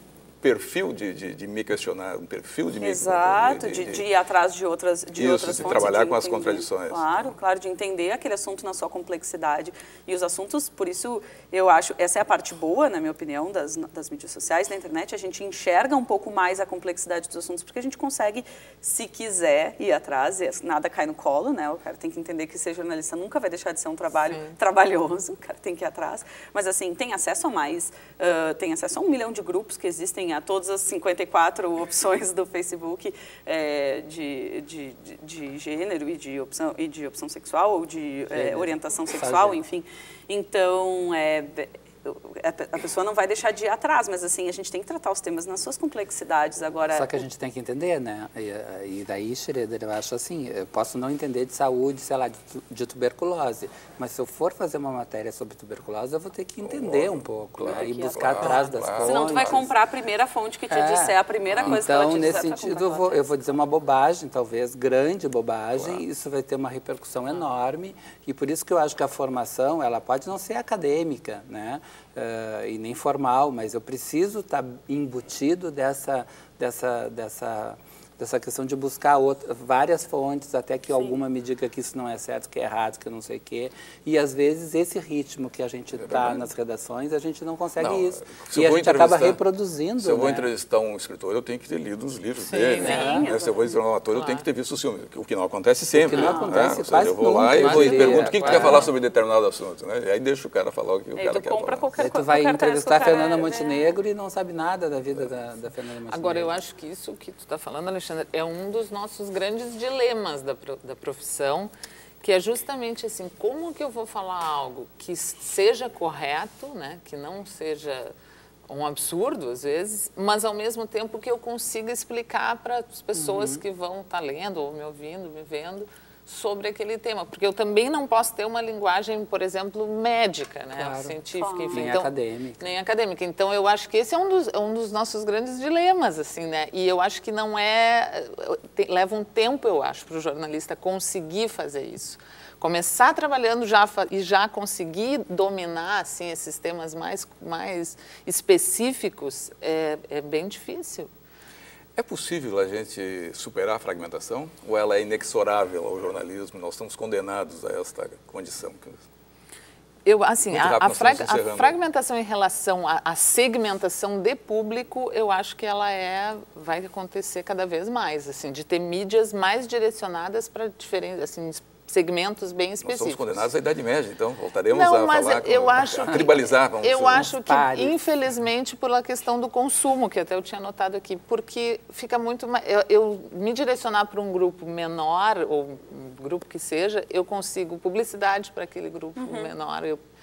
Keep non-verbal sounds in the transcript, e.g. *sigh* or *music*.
perfil de, de, de, me questionar, um perfil de me... Exato, de, de, de ir atrás de outras de Isso, outras de trabalhar com as contradições. Claro, claro, de entender aquele assunto na sua complexidade. E os assuntos, por isso, eu acho, essa é a parte boa, na minha opinião, das, das mídias sociais, da internet, a gente enxerga um pouco mais a complexidade dos assuntos, porque a gente consegue, se quiser, ir atrás, e nada cai no colo, né? O cara tem que entender que ser jornalista nunca vai deixar de ser um trabalho Sim. trabalhoso, *laughs* o cara tem que ir atrás. Mas, assim, tem acesso a mais, uh, tem acesso a um milhão de grupos que existem a todas as 54 *laughs* opções do Facebook é, de, de, de, de, gênero e de opção, e de opção sexual ou de é, orientação sexual, enfim. Então, é, a pessoa não vai deixar de ir atrás, mas assim, a gente tem que tratar os temas nas suas complexidades agora. Só que a gente tem que entender, né? E, e daí, Schroeder, eu acho assim, eu posso não entender de saúde, sei lá, de, de, tuberculose, mas se eu for fazer uma matéria sobre tuberculose, eu vou ter que entender um pouco, né? E buscar claro, atrás das claro. fontes. Senão tu vai comprar a primeira fonte que te é. disser, a primeira coisa então, que ela te Então, nesse sentido, eu vou, eu vou dizer uma bobagem, talvez grande bobagem, isso vai ter uma repercussão enorme, e por isso que eu acho que a formação, ela pode não ser acadêmica, né? Uh, e nem formal, mas eu preciso estar tá embutido dessa, dessa, dessa dessa questão de buscar outra, várias fontes até que Sim. alguma me diga que isso não é certo, que é errado, que eu não sei o quê. E às vezes esse ritmo que a gente está é nas redações, a gente não consegue não, isso. E a gente acaba reproduzindo. Se eu vou né? entrevistar um escritor, eu tenho que ter lido os livros Sim, dele. Né? Se eu vou entrevistar um ator, claro. eu tenho que ter visto o filme, o que não acontece sempre. O que não né? acontece quase Eu vou lá e vou, pergunto o que, que tu quer falar sobre determinado assunto. Né? E aí deixa o cara falar o que o cara quer falar. Qualquer, aí tu vai entrevistar a Fernanda Montenegro e não sabe nada da vida da, da Fernanda Montenegro. Agora, eu acho que isso que tu está falando, Alexandre, é um dos nossos grandes dilemas da, da profissão, que é justamente assim, como que eu vou falar algo que seja correto, né, que não seja um absurdo às vezes, mas ao mesmo tempo que eu consiga explicar para as pessoas uhum. que vão estar tá lendo ou me ouvindo, me vendo, sobre aquele tema, porque eu também não posso ter uma linguagem, por exemplo, médica, né, claro. científica, enfim, nem então, acadêmica. Nem acadêmica. Então eu acho que esse é um dos, é um dos nossos grandes dilemas, assim, né? E eu acho que não é tem, leva um tempo, eu acho, para o jornalista conseguir fazer isso. Começar trabalhando já e já conseguir dominar assim esses temas mais mais específicos é, é bem difícil. É possível a gente superar a fragmentação ou ela é inexorável ao jornalismo? Nós estamos condenados a esta condição. Eu, assim, a, a, frag, a, fragmentação em relação à, segmentação de público, eu acho que ela é, vai acontecer cada vez mais, assim, de ter mídias mais direcionadas para diferentes, assim, segmentos bem específicos. Nós somos condenados à Idade Média, então voltaremos Não, a mas falar, eu com, acho a tribalizar, vamos Eu dizer. acho que, infelizmente, pela questão do consumo, que até eu tinha notado aqui, porque fica muito... Eu, eu me direcionar para um grupo menor, ou um grupo que seja, eu consigo publicidade para aquele grupo uhum. menor, eu